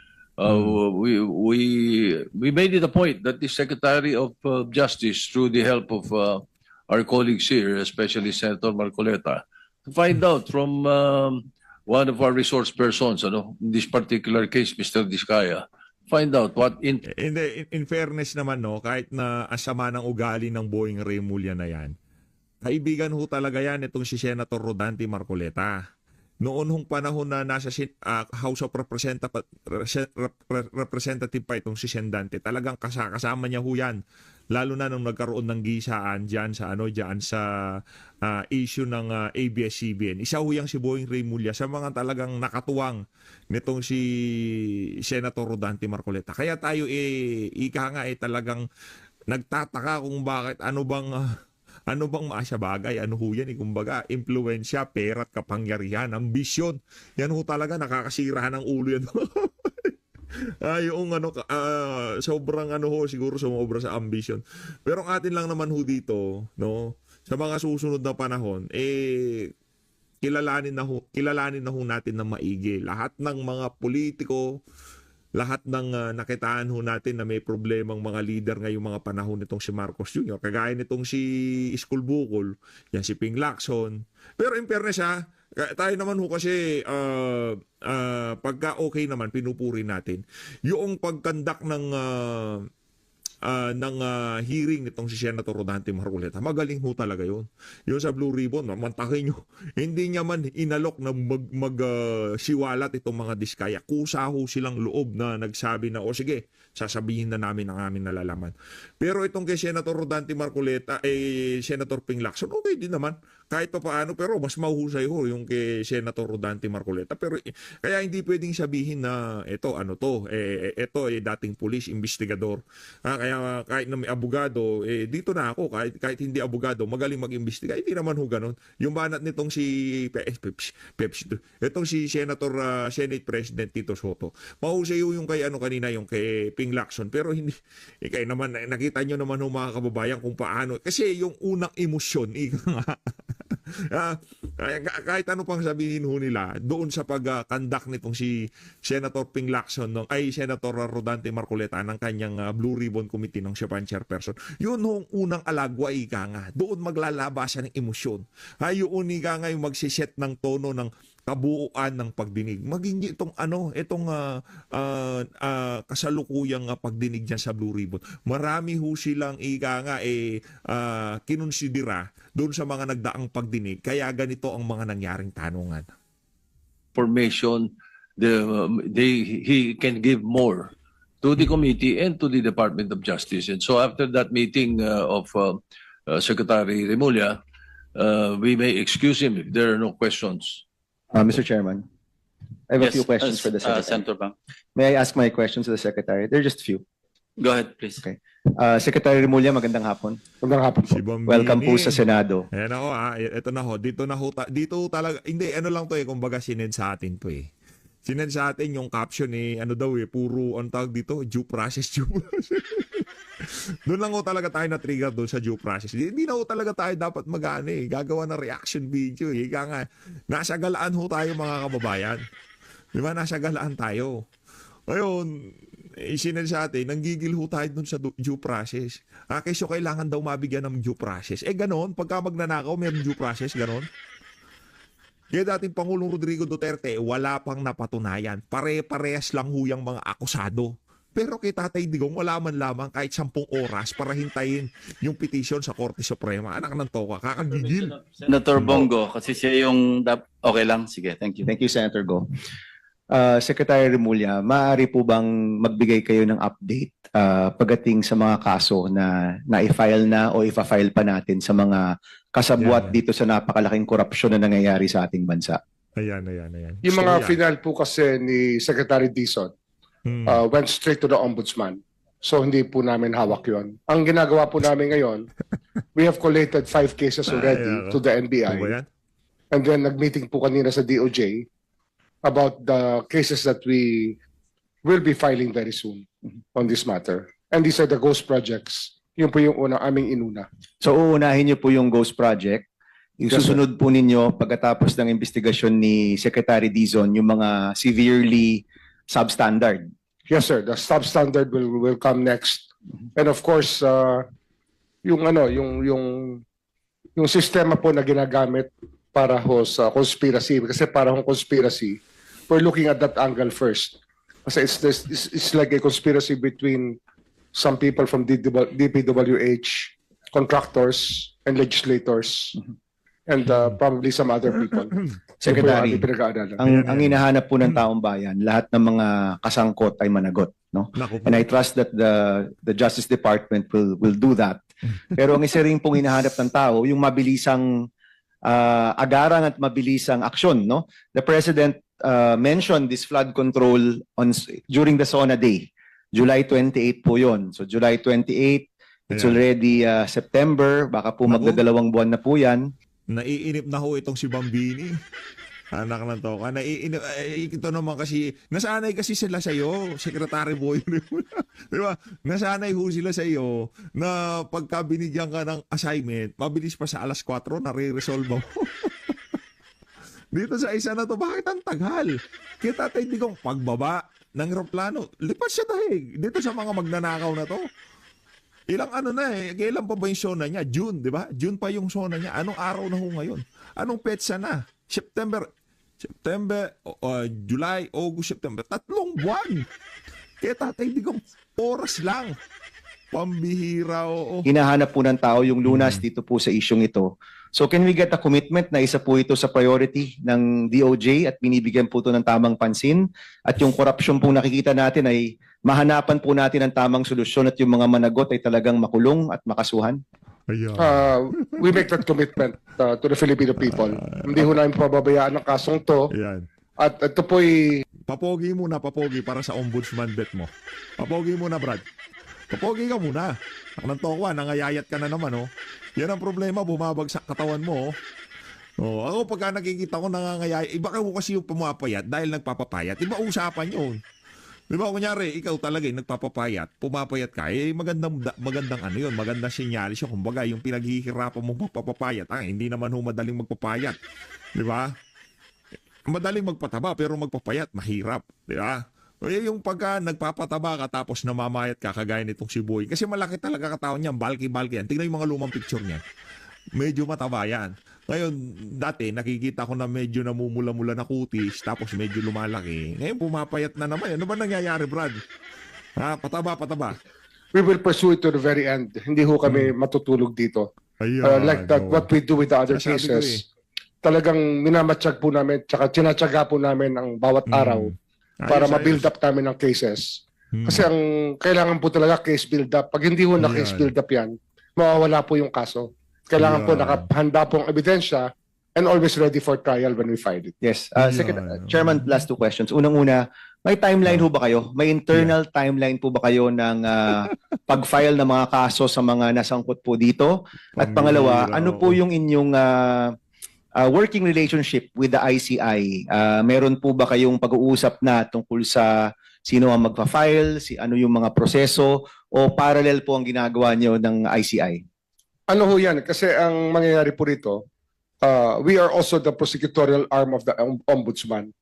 uh, we we we made it a point that the Secretary of uh, Justice, through the help of uh, our colleagues here, especially Senator Marcoleta, find out from um, one of our resource persons, ano, in this particular case, Mr. Diskaya, find out what in Eh, Hindi, in, in fairness naman, no, kahit na asama ng ugali ng Boeing Remulla na yan, kaibigan ho talaga yan itong si Senator Rodante Marcoleta. Noon hong panahon na nasa ah, House of Representative, Representative pa itong si Sendante, talagang kasa- kasama niya ho yan. Lalo na nung nagkaroon ng gisaan dyan sa ano dyan sa ah, issue ng ah, ABS-CBN. Isa ho yang si Boeing Remulla sa mga talagang nakatuwang nitong si Senator Rodante Marcoleta. Kaya tayo eh ika nga eh talagang nagtataka kung bakit ano bang ah, ano bang maasya bagay? Ano ho yan? Eh, kumbaga, impluensya, pera at kapangyarihan, ambisyon. Yan ho talaga, nakakasira ng ulo yan. ah, yung ano, ah, sobrang ano ho, siguro sumobra sa ambisyon. Pero ang atin lang naman ho dito, no, sa mga susunod na panahon, eh, kilalanin na ho, kilalanin na ho natin na maigi. Lahat ng mga politiko, lahat ng ah, nakitaan ho natin na may problemang mga leader ngayong mga panahon nitong si Marcos Jr. Kagaya nitong si Iskul Bukol, yan si Ping Lacson. Pero in fairness ha, tayo naman ho kasi ah, ah, pagka okay naman, pinupuri natin. Yung pagkandak ng ah, ah, ng ah, hearing nitong si Senator Rodante Marcoleta. Magaling ho talaga yun. Yun sa Blue Ribbon, mantakin nyo. Hindi niya man inalok na mag, mag ah, siwalat itong mga diskaya. Kusa ho silang loob na nagsabi na, o sige, sasabihin na namin ang aming nalalaman. Pero itong kay Senator Rodante Marcoleta, eh, Senator Ping Lacson, okay din naman. Kahit pa paano, pero mas mahusay ho yung kay Senator Rodante Marcoleta. Pero eh, kaya hindi pwedeng sabihin na ito, ano to, eh, eh, ito eh, dating pulis, investigador. Ah, kaya kahit na may abogado, eh, dito na ako, kahit, kahit hindi abogado, magaling mag-imbestiga. Hindi naman ho ganun. Yung banat nitong si Pe- eh, Peps, Peps, itong si Senator ah, Senate President Tito Soto. Mahusay ho yung kay ano kanina, yung kay Ping Lacson. Pero hindi, eh, kaya naman, eh, nakita nyo naman ho mga kababayan kung paano. Kasi yung unang emosyon, ika nga, Kaya- kahit ano pang sabihin ho nila doon sa pag-conduct nitong si Senator Ping Lacson no, ay Senator Rodante Marcoleta ng kanyang ah, Blue Ribbon Committee ng ang chairperson yun hong unang alagwa ika nga. Doon maglalabasan ng emosyon. Ay yun ika nga yung magsiset ng tono ng kabuuan ng pagdinig. Maging itong ano, itong ah, ah, ah, kasalukuyang ah, pagdinig diyan sa Blue Ribbon. Marami ho silang ika nga eh ah, kinonsidera doon sa mga nagdaang pagdinig. Kaya ganito ang mga nangyaring tanungan. Information, the, um, they, he can give more to the committee and to the Department of Justice. And so after that meeting uh, of uh, uh, Secretary Remulla, uh, we may excuse him if there are no questions. Uh, Mr. Chairman, I have a Yes, few questions uh, for the uh, Secretary. Senator Bang. May I ask my questions to the Secretary? They're just few. Go ahead, please. Okay. Uh, Secretary Remulla, magandang hapon. Magandang hapon po. Si Bambini. Welcome po sa Senado. Ayan ako ah, ito na ho, dito na ho, ta- dito talaga, hindi, ano lang to eh, kumbaga sinend sa atin to eh. Sinend sa atin yung caption eh, ano daw eh, puro, ang tawag dito, due process, due process. doon lang ho talaga tayo na-trigger doon sa due process. Hindi na ho talaga tayo dapat mag eh, gagawa ng reaction video eh. Ika nga, nasa galaan ho tayo mga kababayan. Di ba? Nasa galaan tayo. Ngayon, isinend sa atin, nanggigil ho tayo dun sa du- due process. Ah, so kailangan daw mabigyan ng due process. Eh ganon, pagka magnanakaw, may due process, ganon. Kaya dating Pangulong Rodrigo Duterte, wala pang napatunayan. Pare-parehas lang huyang mga akusado. Pero kay Tatay Digong, wala man lamang kahit sampung oras para hintayin yung petition sa Korte Suprema. Anak ng toka, kakagigil. Senator Bongo, kasi siya yung... Okay lang, sige, thank you. Thank you, Senator Go. Uh, Secretary Remulla, maaari po bang magbigay kayo ng update uh, pagdating sa mga kaso na na-file na o ifa-file pa natin sa mga kasabwat Yan. dito sa napakalaking korupsyon na nangyayari sa ating bansa? Ayan, ayan, ayan. Yung So, mga yan. final po kasi ni Secretary Dizon Hmm. uh, went straight to the Ombudsman. So hindi po namin hawak yon. Ang ginagawa po namin ngayon, we have collated five cases already Ay, ako. to the Ano NBI. yan? And then nag-meeting po kanina sa DOJ about the cases that we will be filing very soon on this matter. And these are the ghost projects. Yun po yung unang aming inuna. So uunahin niyo po yung Ghost Project. Yung Yes, po ninyo pagkatapos ng investigasyon ni Secretary Dizon yung mga severely substandard. Yes, sir. The substandard will will come next. And of course, uh, yung ano, yung yung yung sistema po na ginagamit para ho sa conspiracy kasi para hong conspiracy, we're looking at that angle first. Kasi it's this it's, it's like a conspiracy between some people from DPWH, contractors and legislators and uh, probably some other people. Secretary, ang, ang hinahanap po ng taong bayan, lahat ng mga kasangkot ay managot. No? And I trust that the the Justice Department will will do that. Pero ang isa rin pong hinahanap ng tao, yung mabilisang ah, agaran at mabilisang aksyon, no? The President ah, mentioned this flood control on during the SONA day. July 28 po 'yon. So July 28, it's already ah, September, baka po magdadalawang buwan na po 'yan. Naiinip na ho itong si Bambini. Anak ng toka. Naiinip. Eh, ito naman kasi, nasanay kasi sila sa iyo, Secretary Boy. Di ba? Nasanay ho sila sa iyo na pagka binigyan ka ng assignment, mabilis pa sa alas 4, nare-resolve mo. Dito sa isa na to, bakit ang tagal? Kaya tatay digong pagbaba ng aeroplano, lipat sa dahig. Dito sa mga magnanakaw na to. Ilang ano na eh, kailan pa ba yung sona niya? June, di ba? June pa yung sona niya. Anong araw na ho ngayon? Anong petsa na? September, September, o, July, August, September. Tatlong buwan. Kaya tatay, di ko, oras lang. Pambihira, oo. hinahanap po ng tao yung lunas Mm. dito po sa isyong ito. So can we get a commitment na isa po ito sa priority ng DOJ at binibigyan po ito ng tamang pansin at yung korupsyon po nakikita natin ay mahanapan po natin ang tamang solusyon at yung mga managot ay talagang makulong at makasuhan? Ayan. Uh, we make that commitment uh, to the Filipino people. Hindi ho namin pababayaan ang kasong to. Ayan. At ito po'y Papogi muna, papogi para sa ombudsman bet mo. Papogi muna, Brad. Papogi ka muna. Ang tokwa, nangayayat ka na naman, oh. Yan ang problema, bumabagsak katawan mo, oh. Oh, ako pagka nakikita ko nangangayayat, iba ka mo kasi yung pumapayat dahil nagpapapayat. Iba usapan yun. Di ba, kunyari, ikaw talaga yung nagpapapayat, pumapayat ka, eh, magandang, da- magandang ano yun, magandang sinyalis yun. Kumbaga, yung pinaghihirapan mo magpapapayat, ah, hindi naman ho madaling magpapayat. Di ba? Madaling magpataba, pero magpapayat, mahirap. Di ba? Eh, yung pagka nagpapataba ka tapos namamayat ka kagaya nitong si Boy. Kasi malaki talaga katawan niya, bulky-bulky yan. Tingnan yung mga lumang picture niya. Medyo mataba yan. Ngayon, dati nakikita ko na medyo namumula-mula na kutis tapos medyo lumalaki. Ngayon pumapayat na naman. Ano ba nangyayari, Brad? Ha, pataba, pataba. we will pursue it to the very end. Hindi ho kami matutulog dito. Ayun. Uh, like that, what we do with the other Sinasabi ko cases, talagang minamatsyag po namin, tsaka tinatsaga po namin ang bawat Mm. araw para Ayos, ma-build ayos. up namin ang cases. Hmm. Kasi ang kailangan po talaga case build up. Pag hindi ho na Ayan. case build up yan, mawawala po yung kaso. Kailangan po nakahanda po ang ebidensya and always ready for trial when we find it. Yes. Uh, Ayun. Secret- Chairman, last two questions. Unang-una, may timeline ho ba kayo? May internal timeline po ba kayo ng ah, pag-file ng mga kaso sa mga nasangkot po dito? At pangalawa, ano po yung inyong ah, ah, working relationship with the ICI? Ah, meron po ba kayong pag-uusap na tungkol sa sino ang magpa-file, si ano yung mga proseso o parallel po ang ginagawa niyo ng ICI? Ano ho yan? Kasi ang mangyayari po rito, uh, we are also the prosecutorial arm of the om- ombudsman.